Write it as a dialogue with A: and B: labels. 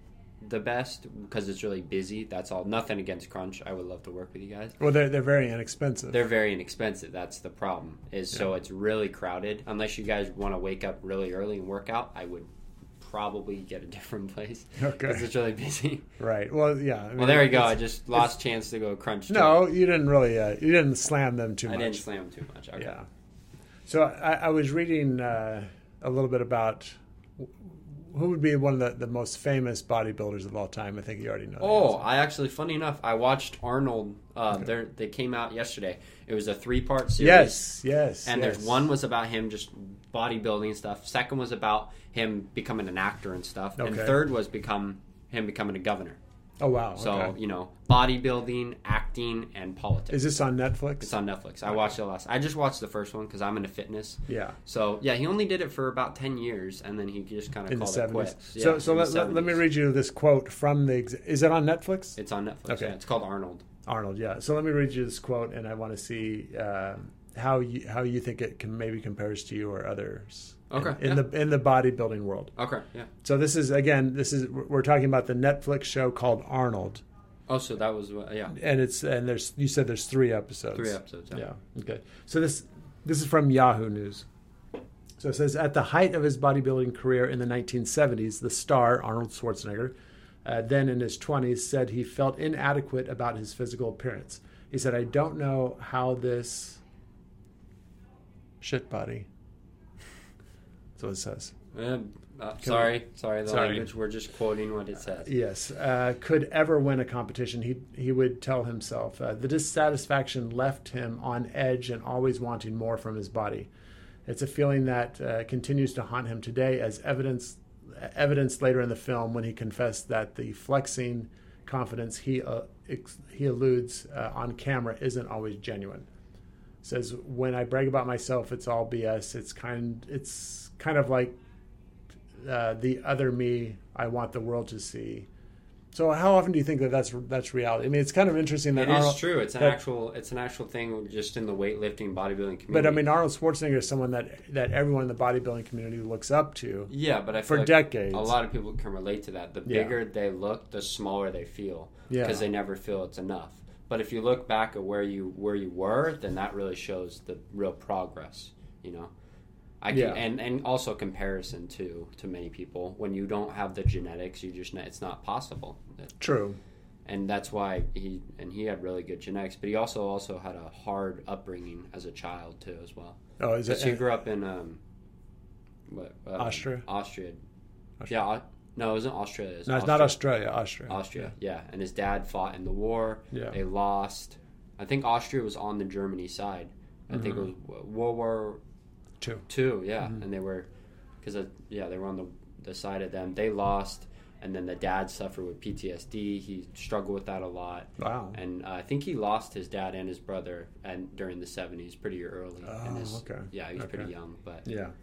A: the best because it's really busy. That's all. Nothing against Crunch. I would love to work with you guys.
B: well, they're they're very inexpensive.
A: They're very inexpensive. That's the problem. Is so it's really crowded. Unless you guys want to wake up really early and work out, I would probably get a different place
B: Okay.
A: because it's really busy.
B: right. Well, yeah. I
A: Well,
B: mean,
A: there you go. I
B: it's-
A: just lost chance to go crunch.
B: No, you didn't really. Uh, you didn't slam them too
A: too. I
B: much.
A: didn't slam too much. Okay.
B: Yeah. uh, So I, I was reading uh, a little bit about who would be one of the, the most famous bodybuilders of all time. I think you already know. the
A: Oh,
B: answer.
A: I actually, funny enough, I watched Arnold. Uh, there, they came out yesterday. It was a three-part series.
B: yes, yes.
A: And
B: yes.
A: there's one was about him just bodybuilding and stuff. Second was about him becoming an actor and stuff. And
B: Okay.
A: third was become him becoming a governor.
B: Oh wow.
A: So
B: okay.
A: you know, bodybuilding, acting, and politics.
B: is this on Netflix?
A: it's on Netflix. I watched it last. I just watched the first one because I'm into fitness.
B: yeah.
A: So yeah, he only did it for about ten years, and then he just kind of
B: In the
A: called it
B: seventies.
A: quits.
B: so
A: Yeah,
B: so
A: in the
B: let, let, let me
A: 70s.
B: read you this quote from the. Ex- is it on Netflix?
A: It's on Netflix.
B: Okay.
A: yeah. it's called Arnold.
B: Arnold. Yeah. So let me read you this quote, and I want to see um how you how you think it can maybe compares to you or others. in-
A: Okay,
B: in
A: yeah.
B: the in the bodybuilding world.
A: Okay, yeah.
B: So this is again, this is we're talking about the Netflix show called Arnold,
A: Oh, so that was what- yeah,
B: and it's and there's you said there's three episodes.
A: three episodes. Yeah.
B: Yeah. Okay. So this this is from Yahoo News. So it says at the height of his bodybuilding career in the 1970s, the star Arnold Schwarzenegger, uh, then in his 20s, said he felt inadequate about his physical appearance. He said, "I don't know how this shit body." That's what it says.
A: Uh, uh, sorry, sorry. The
B: Sorry.
A: language. We're just quoting what it says.
B: Yes, uh, could ever win a competition, he he would tell himself. Uh, the dissatisfaction left him on edge and always wanting more from his body. It's a feeling that uh, continues to haunt him today, as evidence evidence later in the film when he confessed that the flexing confidence he uh, ex- he alludes uh, on camera isn't always genuine. Says when I brag about myself, it's all BS. It's kind it's kind of like uh, the other me I want the world to see. So how often do you think that that's that's reality? I mean, it's kind of interesting that
A: It is
B: Arnold-
A: true. It's an
B: that-
A: actual. It's an actual thing, just in the weightlifting, bodybuilding community.
B: But I mean, Arnold Schwarzenegger is someone that that everyone in the bodybuilding community looks up to.
A: yeah, but I feel
B: for
A: like
B: decades.
A: a lot of people can relate to that. The
B: Yeah.
A: bigger they look, the smaller they feel,
B: Yeah.
A: because they never feel it's enough. But if you look back at where you where you were, then that really shows the real progress. You know, I can,
B: Yeah.
A: and and also comparison to to many people when you don't have the genetics, you just it's not possible.
B: True.
A: and that's why he and he had really good genetics but he also also had a hard upbringing as a child too as well
B: Oh, is
A: because he
B: it?
A: grew up in um what um,
B: Austria?
A: austria yeah Au- no it wasn't australia it was
B: No, it's
A: austria.
B: not Australia. Austria.
A: austria yeah and his dad fought in the war
B: Yeah.
A: they lost i think austria was on the germany side i think it was
B: Mm-hmm.
A: Wo- world war
B: Two.
A: two yeah
B: Mm-hmm.
A: and they were because yeah they were on the, the side of them they lost and then the dad suffered with ptsd he struggled with that a lot
B: Wow.
A: and uh, I think he lost his dad and his brother and during the seventies, pretty early. and
B: Oh,
A: his,
B: okay.
A: Yeah, he was pretty
B: Okay.
A: young, but
B: Yeah.